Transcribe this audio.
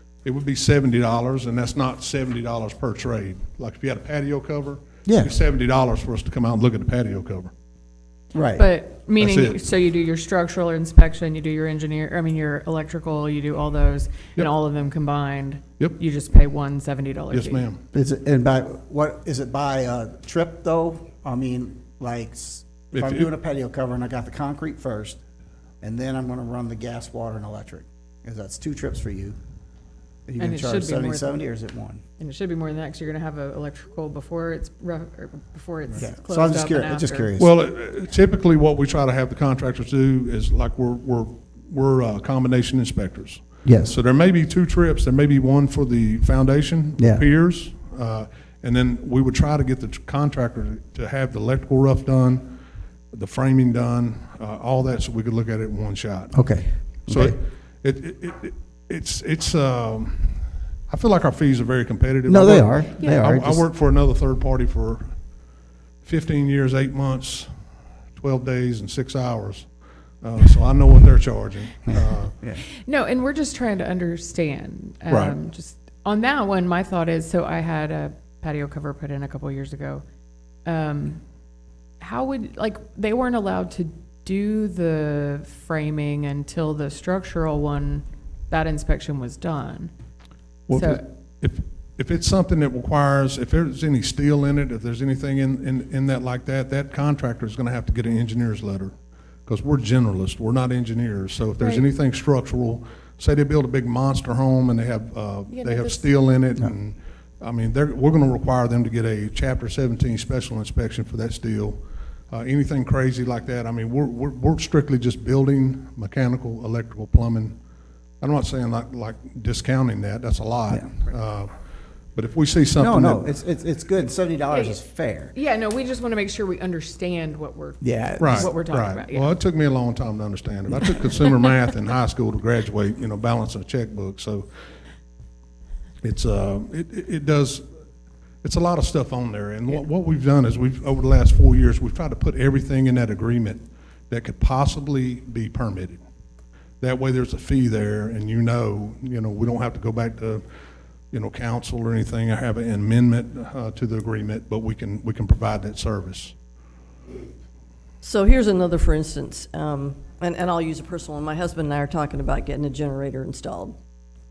it would be seventy dollars, and that's not seventy dollars per trade. Like if you had a patio cover, it'd Yeah. be seventy dollars for us to come out and look at the patio cover. right, But, meaning, it. so you do your structural inspection, you do your engineer, I mean, your electrical, you do all those, Yep. and all of them combined? Yep. You just pay one seventy dollar fee? Yes, ma'am. is it, and by, what, is it by, uh, trip though? I mean, like, s- if If I'm it- doing a patio cover and I got the concrete first, and then I'm gonna run the gas, water, and electric, cause that's two trips for you. Are you And gonna it should charge be more seventy, than- seventy, or is it one? And it should be more than that, 'cause you're gonna have a electrical before it's, rough- or before it's Yeah, closed so I'm just up and curious, just after. curious. Well, uh, typically, what we try to have the contractors do is like, we're, we're, we're uh, combination inspectors. Yes. So there may be two trips, there may be one for the foundation, Yeah. piers, uh, and then we would try to get the contractor to have the electrical rough done, the framing done, uh, all that, so we could look at it in one shot. Okay. So okay. it, it, it, it- it's, it's, um, I feel like our fees are very competitive. No, I they work- are, they are. I, I just- worked for another third party for fifteen years, eight months, twelve days, and six hours. Uh, so I know what they're charging. Uh, yeah. No, and we're just trying to understand. Right. Um, Just on that one, my thought is, so I had a patio cover put in a couple years ago. Um, how would, like, they weren't allowed to do the framing until the structural one, that inspection was done. Well, So- if, if it's something that requires, if there's any steel in it, if there's anything in, in, in that like that, that contractor is gonna have to get an engineer's letter. Cause we're generalists, we're not engineers, so if there's Right. anything structural, say they build a big monster home and they have, uh, Yeah, they no, have this- steel in it and, I mean, they're, we're gonna require them to get a chapter seventeen special inspection for that steel. Uh, anything crazy like that, I mean, we're, we're, we're strictly just building, mechanical, electrical, plumbing. I'm not saying like, like discounting that, that's a lot. Uh, But if we see No, something no, that, it's, it's, it's good. Seventy dollars Yeah, is fair. Yeah, no, we just want to make sure we understand what we're, Yeah. right, what we're talking right. about, yeah. Well, it took me a long time to understand it. I took consumer math in high school to graduate, you know, balancing a checkbook, so it's, uh, it, it it does, it's a lot of stuff on there. And what, what we've done is we've, over the last four years, we've tried to put everything in that agreement that could possibly be permitted. That way, there's a fee there, and you know, you know, we don't have to go back to, you know, council or anything, or have an amendment uh, to the agreement, but we can, we can provide that service. So here's another, for instance, um, and, and I'll use a personal one. My husband and I are talking about getting a generator installed.